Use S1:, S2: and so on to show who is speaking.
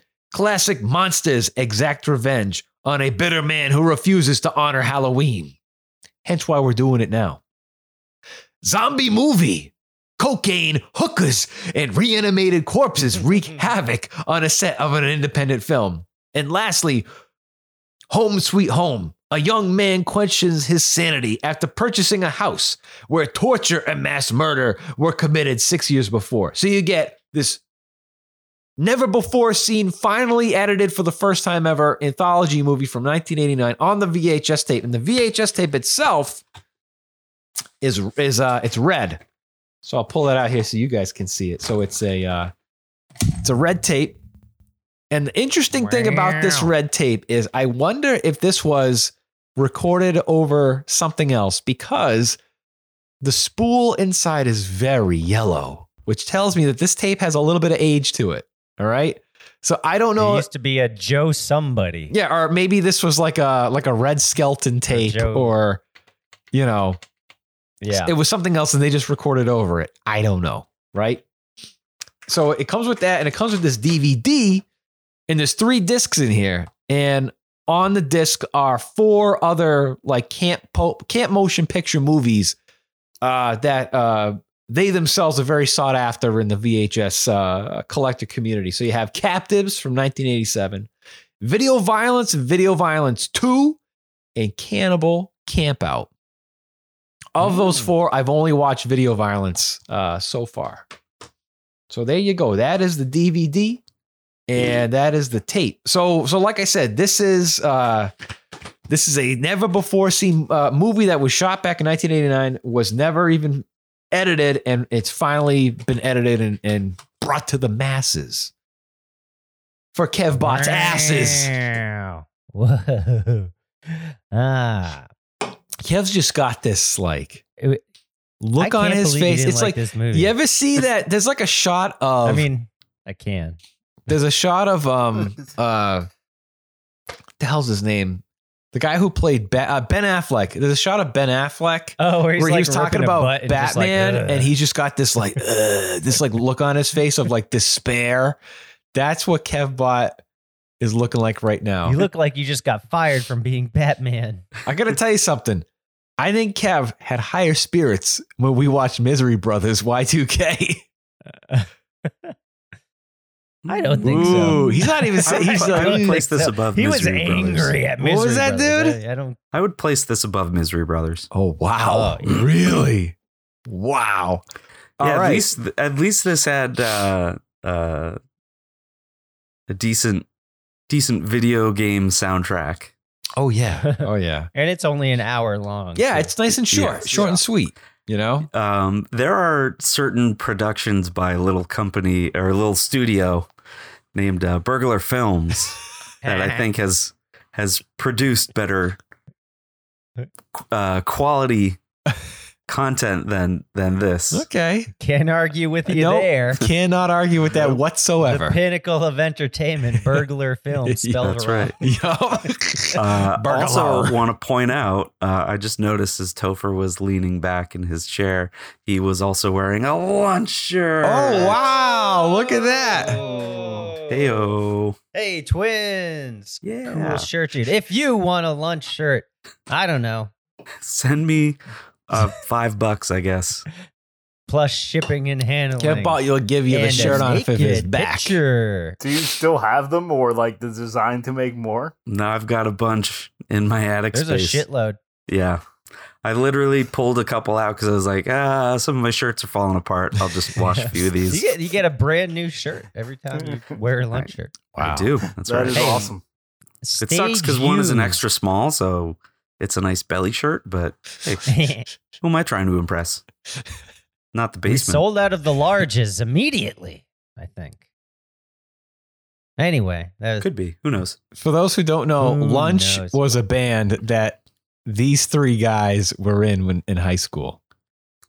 S1: classic monsters exact revenge on a bitter man who refuses to honor Halloween. Hence why we're doing it now. Zombie movie. Cocaine, hookers, and reanimated corpses wreak havoc on a set of an independent film. And lastly, Home Sweet Home. A young man questions his sanity after purchasing a house where torture and mass murder were committed six years before. So you get this never before seen, finally edited for the first time ever anthology movie from 1989 on the VHS tape. And the VHS tape itself is is uh it's red. So I'll pull that out here so you guys can see it. So it's a uh, it's a red tape And the interesting thing about this
S2: Wow.
S1: red tape is I wonder if this was recorded over something else because the spool inside is very yellow, which tells me that this tape has a little bit of age to it. All right. So I don't
S2: There
S1: know.
S2: used to be a Joe somebody.
S1: uh Yeah, or maybe this was like a like a red skeleton tape
S2: Joe.
S1: or you know,
S2: Yeah.
S1: it was something else and they just recorded over it. I don't know, right? So it comes with that and it comes with this DVD and there's three discs in here and on the disc are four other like camp po- camp motion picture movies uh that uh they themselves are very sought after in the VHS uh, collector community. So you have Captives from 1987, Video Violence, Video Violence 2, and Cannibal Campout. Of those four, I've only watched Video Violence uh, so far. So there you go. That is the DVD, and that is the tape. So, so like I said, this is uh, this is a never before seen uh, movie that was shot back in 1989, was never even edited, and it's finally been edited and, and brought to the masses for Kevbot's asses.
S2: Wow. Whoa. Ah.
S1: Kev's just got this like
S2: It-
S1: look
S2: I
S1: on
S2: can't
S1: his
S2: believe you
S1: face.
S2: didn't
S1: It's like,
S2: this movie.
S1: you ever see that? There's like a shot of
S2: I mean, I can.
S1: there's a shot of um uh what the hell's his name? The guy who played ben, uh, ben Affleck. There's a shot of Ben Affleck
S2: Oh, where, he's
S1: where
S2: like
S1: he was talking
S2: ripping a
S1: about
S2: butt and just like,
S1: Batman,
S2: ugh.
S1: and he's just got this like uh, this like look on his face of like despair. That's what Kevbot is looking like right now.
S2: You look like you just got fired from being Batman.
S1: I gotta tell you something. I think Kev had higher spirits when we watched Misery Brothers Y2K.
S2: I don't think so.
S1: Ooh, he's not even saying he's
S3: I would
S1: like,
S3: place this above
S2: He was
S3: Misery Brothers.
S2: angry at
S1: What
S2: Misery
S1: was that,
S2: Brothers.
S1: dude?
S2: I, I don't.
S3: I would place this above Misery Brothers.
S1: oh
S2: Uh,
S1: wow, really? Wow. All
S3: yeah,
S1: right.
S3: at least at least this had uh, uh, a decent decent video game soundtrack.
S1: oh yeah. Oh yeah.
S2: And it's only an hour long.
S1: Yeah,
S2: so-
S1: it's nice and short,
S3: Yes,
S1: short
S3: yeah.
S1: and sweet. You know.
S3: Um, there are certain productions by a little company or a little studio named uh, Burglar Films that I think has has produced better uh, quality content than than this.
S1: Okay.
S2: can't argue with you
S1: Nope.
S2: there.
S1: Cannot argue with that
S2: The
S1: whatsoever.
S2: pinnacle of entertainment, burglar film spelled
S3: That's
S2: wrong.
S3: right.
S1: Yo.
S3: Uh,
S1: Burglar.
S3: also, want to point out, uh, I just noticed as Topher was leaning back in his chair, he was also wearing a lunch shirt.
S1: oh wow! Look at that.
S2: Oh.
S3: Heyo.
S2: Hey, twins.
S3: Yeah.
S2: Cool shirt dude. If you want a lunch shirt, I don't know.
S3: Send me uh, five bucks, I guess.
S2: Plus shipping and handling.
S1: Kev Bot, you'll give you the
S2: and a
S1: shirt on if it is
S2: naked
S1: back.
S2: Picture.
S4: Do you still have them, or like the design to make more?
S3: Now I've got a bunch in my attic
S2: There's a
S3: space.
S2: shitload.
S3: Yeah. I literally pulled a couple out because I was like, ah, some of my shirts are falling apart. I'll just wash a few of
S2: You
S3: these.
S2: get, you get a brand new shirt every time you wear a lunch shirt.
S3: I do. That's
S4: That
S3: right.
S4: is
S2: Hey.
S4: awesome.
S3: It sucks because one is an extra small, so it's a nice belly shirt, but hey, Who am I trying to impress? Not the
S2: we
S3: basement.
S2: sold out of the larges immediately, I think. Anyway, that was,
S3: Could be. Who knows?
S1: For those who don't know,
S2: Who
S1: Lunch
S2: knows?
S1: was a band that these three guys were in when in high school.